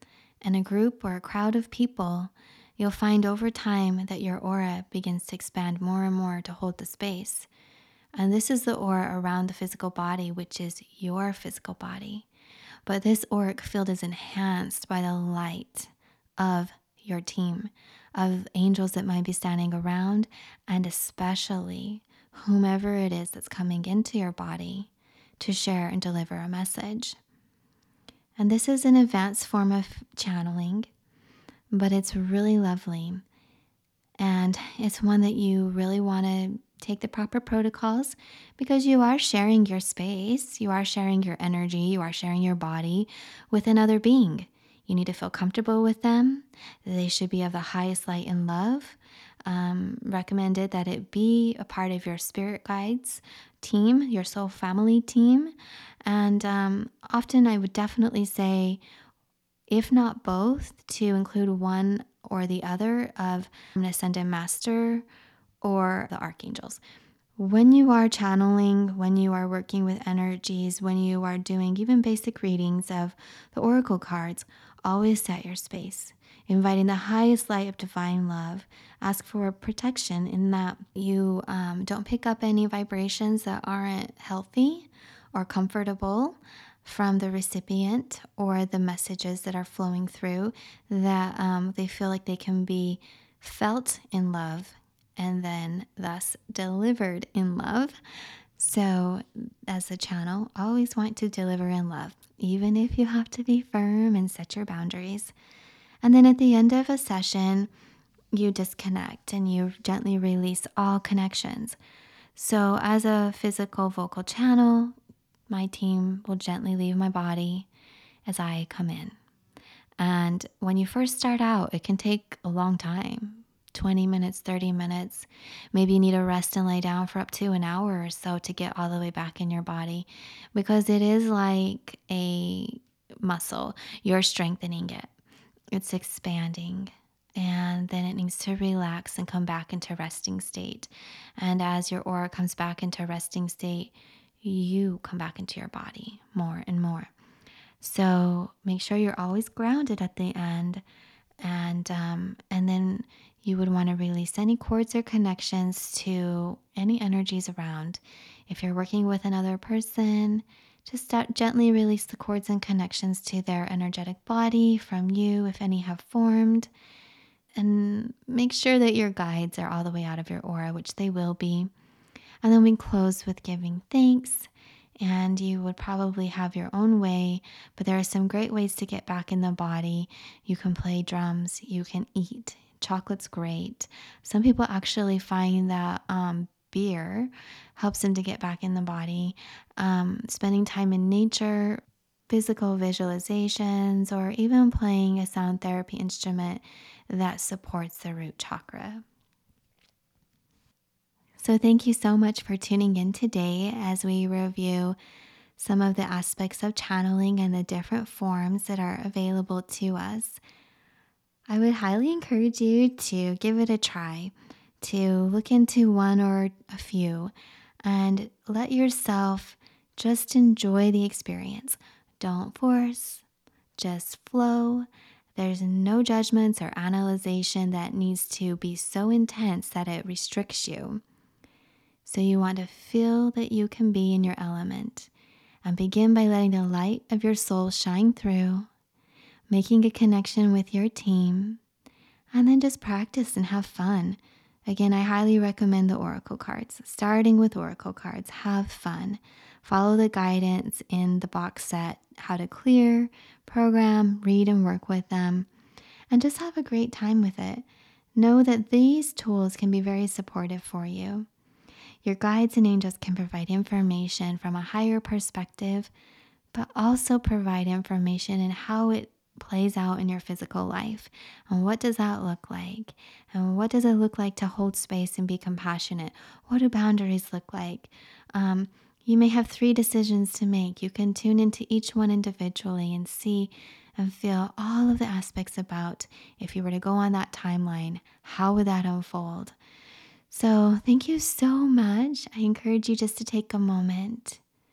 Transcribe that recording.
and a group or a crowd of people, you'll find over time that your aura begins to expand more and more to hold the space. And this is the aura around the physical body, which is your physical body. But this auric field is enhanced by the light of your team, of angels that might be standing around, and especially whomever it is that's coming into your body to share and deliver a message. And this is an advanced form of channeling, but it's really lovely. And it's one that you really want to take the proper protocols because you are sharing your space, you are sharing your energy, you are sharing your body with another being. You need to feel comfortable with them. They should be of the highest light and love. Um, recommended that it be a part of your spirit guides team, your soul family team. And um, often I would definitely say, if not both, to include one or the other of an ascended master or the archangels. When you are channeling, when you are working with energies, when you are doing even basic readings of the oracle cards, always set your space, inviting the highest light of divine love. Ask for protection in that you um, don't pick up any vibrations that aren't healthy or comfortable from the recipient or the messages that are flowing through, that um, they feel like they can be felt in love and then thus delivered in love. So, as a channel, always want to deliver in love, even if you have to be firm and set your boundaries. And then at the end of a session, you disconnect and you gently release all connections. So, as a physical vocal channel, my team will gently leave my body as I come in. And when you first start out, it can take a long time 20 minutes, 30 minutes. Maybe you need to rest and lay down for up to an hour or so to get all the way back in your body because it is like a muscle. You're strengthening it, it's expanding. And then it needs to relax and come back into resting state. And as your aura comes back into resting state, you come back into your body more and more. So make sure you're always grounded at the end, and um, and then you would want to release any cords or connections to any energies around. If you're working with another person, just gently release the cords and connections to their energetic body from you, if any have formed. And make sure that your guides are all the way out of your aura, which they will be. And then we close with giving thanks. And you would probably have your own way, but there are some great ways to get back in the body. You can play drums, you can eat, chocolate's great. Some people actually find that um, beer helps them to get back in the body. Um, spending time in nature, physical visualizations, or even playing a sound therapy instrument that supports the root chakra. So, thank you so much for tuning in today as we review some of the aspects of channeling and the different forms that are available to us. I would highly encourage you to give it a try, to look into one or a few, and let yourself just enjoy the experience. Don't force, just flow. There's no judgments or analyzation that needs to be so intense that it restricts you. So, you want to feel that you can be in your element and begin by letting the light of your soul shine through making a connection with your team, and then just practice and have fun. Again, I highly recommend the Oracle cards. Starting with Oracle cards, have fun. Follow the guidance in the box set how to clear, program, read, and work with them, and just have a great time with it. Know that these tools can be very supportive for you. Your guides and angels can provide information from a higher perspective, but also provide information in how it plays out in your physical life. And what does that look like? And what does it look like to hold space and be compassionate? What do boundaries look like? Um, you may have three decisions to make. You can tune into each one individually and see and feel all of the aspects about if you were to go on that timeline, how would that unfold? So, thank you so much. I encourage you just to take a moment